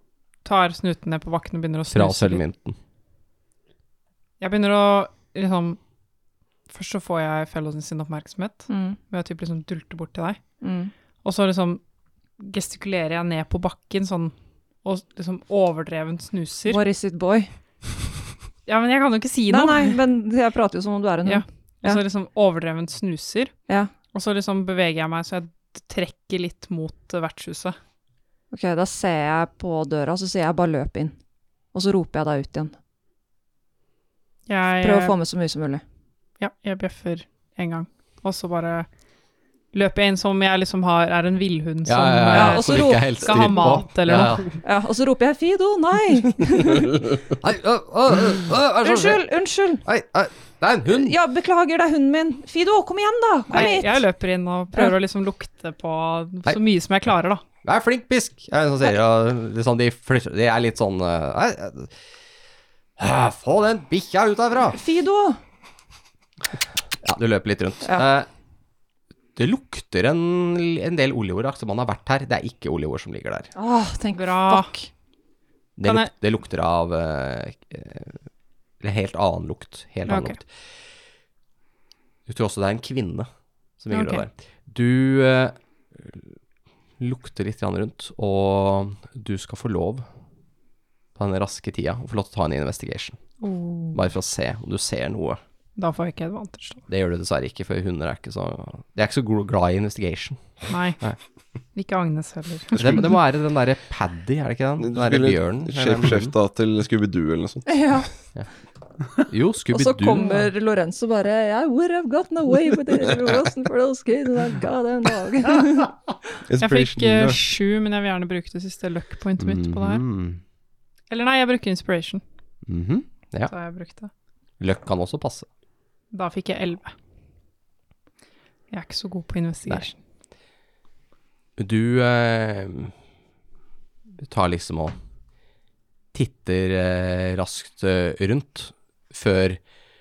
tar snuten ned på bakken og begynner å Fra snuse litt sølvmynten. Jeg begynner å liksom Først så får jeg fellowen sin oppmerksomhet Mm. ved at jeg typ liksom dulter bort til deg. Mm. Og så liksom gestikulerer jeg ned på bakken sånn og liksom overdrevent snuser. What is it, boy? Ja, men jeg kan jo ikke si Nei, noe. nei, men jeg prater jo som om du er en Ja. hund. Og så liksom overdrevent snuser. Ja. Og så liksom beveger jeg meg, så jeg trekker litt mot eh, vertshuset. Ok, da ser jeg på døra, så sier jeg bare løp inn. Og så roper jeg deg ut igjen. Jeg, Prøv å få med så mye som mulig. Ja, jeg bjeffer en gang. Og så bare løper jeg inn som om jeg liksom har, er en villhund som ja, eh, og så som du ro- ikke er helt skal ha styr på. mat eller Ja, ja. Ja, og så roper jeg 'Fido, nei! Nei, å, å, å, å, hva er det som skjer? Unnskyld, unnskyld! Nei, nei, det er en hund! Ja, beklager, det er hunden min! Fido, kom igjen, da! Kom Nei, hit! jeg løper inn og prøver å liksom lukte på så mye som jeg klarer, da. Det er flink pisk! Jeg er en som sier, ja, liksom, de, flytter, de er litt sånn eh, nei, eh, Få den bikkja ut herfra! Fido! Ja, du løper litt rundt. Eh, det lukter en, en del oljeord, som man har vært her. Det er ikke oljeord som ligger der. Åh, tenk Bra. Fuck. Det, Kan jeg- luk, det lukter av eh, eh, Eller helt annen lukt. Helt annen Ok. lukt. Du tror også det er en kvinne som ligger Ok. der. Du eh, lukter litt grann rundt, og du skal få lov på den raske tida å få lov til å ta en investigation. Oh. Bare for å se om du ser noe. Da får jeg ikke advantage, da. Det gjør du dessverre ikke, for hunder er ikke så De er ikke så gro- glad i investigation. Nei. Nei. Ikke Agnes heller. Det, det må være den derre Paddy, er det ikke den? Den derre bjørnen? eller den- Skjefta til Scooby-Doo eller noe sånt. Ja. Jo, Og så Scooby-Doo. kommer Lorenzo bare I would have gotten away with it if it wasn't for those kids that got them dog. Jeg fikk eh, sju, men jeg vil gjerne bruke det siste luck pointet mitt på det her. Mhm. Eller nei, jeg bruker inspiration. Mhm. Ja. Så jeg brukte. Løkk kan også passe. Da fikk jeg elleve. Jeg er ikke så god på investigation. Du eh, tar liksom og titter eh, raskt eh, rundt før